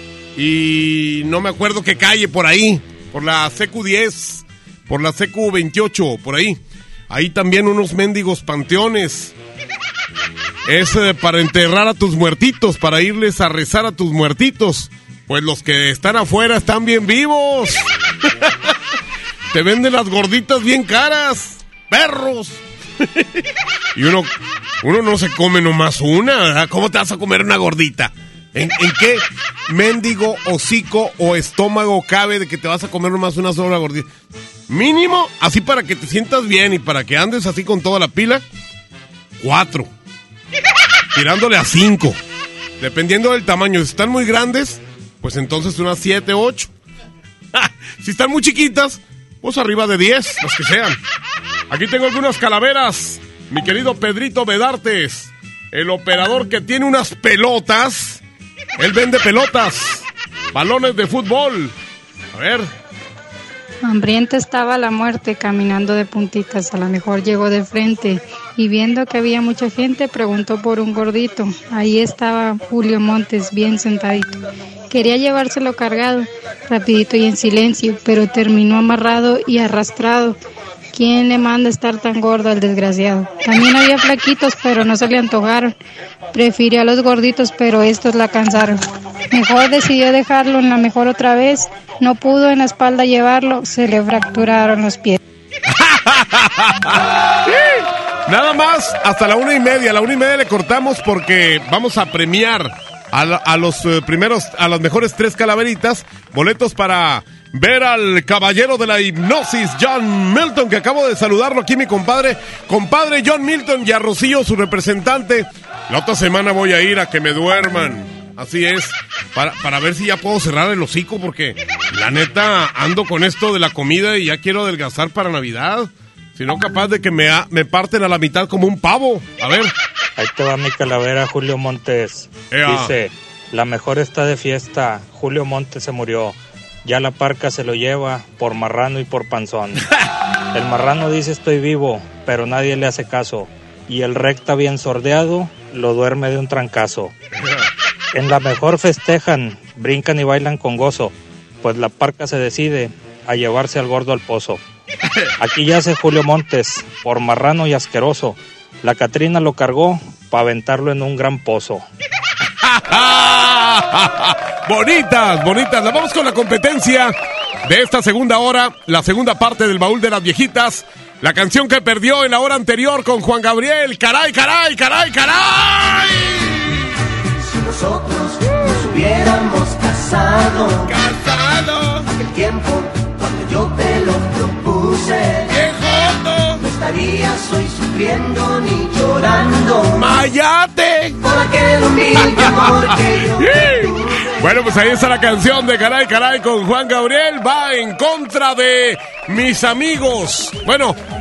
y no me acuerdo qué calle por ahí, por la CQ10, por la CQ28, por ahí. Ahí también unos mendigos panteones. Es eh, para enterrar a tus muertitos, para irles a rezar a tus muertitos. Pues los que están afuera están bien vivos. Te venden las gorditas bien caras. Perros. y uno, uno no se come nomás una, ¿verdad? ¿Cómo te vas a comer una gordita? ¿En, qué mendigo, hocico o estómago cabe de que te vas a comer nomás una sola gordita? Mínimo, así para que te sientas bien y para que andes así con toda la pila, cuatro. Tirándole a cinco. Dependiendo del tamaño. Si están muy grandes, pues entonces unas siete, ocho. si están muy chiquitas, pues arriba de diez, los que sean. Aquí tengo algunas calaveras. Mi querido Pedrito Bedartes, el operador que tiene unas pelotas. Él vende pelotas, balones de fútbol. A ver, Hambrienta estaba la muerte caminando de puntitas, a lo mejor llegó de frente y viendo que había mucha gente preguntó por un gordito. Ahí estaba Julio Montes bien sentadito. Quería llevárselo cargado, rapidito y en silencio, pero terminó amarrado y arrastrado. ¿Quién le manda estar tan gordo al desgraciado? También había flaquitos, pero no se le antojaron. Prefirió a los gorditos, pero estos la cansaron. Mejor decidió dejarlo en la mejor otra vez. No pudo en la espalda llevarlo, se le fracturaron los pies. Nada más, hasta la una y media. A la una y media le cortamos porque vamos a premiar a, a los eh, primeros, a las mejores tres calaveritas, boletos para ver al caballero de la hipnosis, John Milton, que acabo de saludarlo aquí, mi compadre. Compadre John Milton y a Rocío, su representante. La otra semana voy a ir a que me duerman. Así es, para, para ver si ya puedo cerrar el hocico, porque la neta ando con esto de la comida y ya quiero adelgazar para Navidad. Si no, capaz de que me, a- me parten a la mitad como un pavo. A ver. Ahí te va mi calavera, Julio Montes. Ea. Dice, la mejor está de fiesta. Julio Montes se murió. Ya la parca se lo lleva por marrano y por panzón. El marrano dice estoy vivo, pero nadie le hace caso. Y el recta bien sordeado lo duerme de un trancazo. En la mejor festejan, brincan y bailan con gozo, pues la parca se decide a llevarse al gordo al pozo. Aquí yace Julio Montes, por marrano y asqueroso. La Catrina lo cargó para aventarlo en un gran pozo. Bonitas, bonitas. Las vamos con la competencia de esta segunda hora, la segunda parte del baúl de las viejitas. La canción que perdió en la hora anterior con Juan Gabriel. Caray, caray, caray, caray. Si nosotros nos hubiéramos casado, casado, aquel tiempo cuando yo te lo propuse, no estarías hoy sufriendo ni llorando. ¡Mayate! Por aquel humilde amor que yo. Bueno, pues ahí está la canción de Caray, caray con Juan Gabriel. Va en contra de mis amigos. Bueno,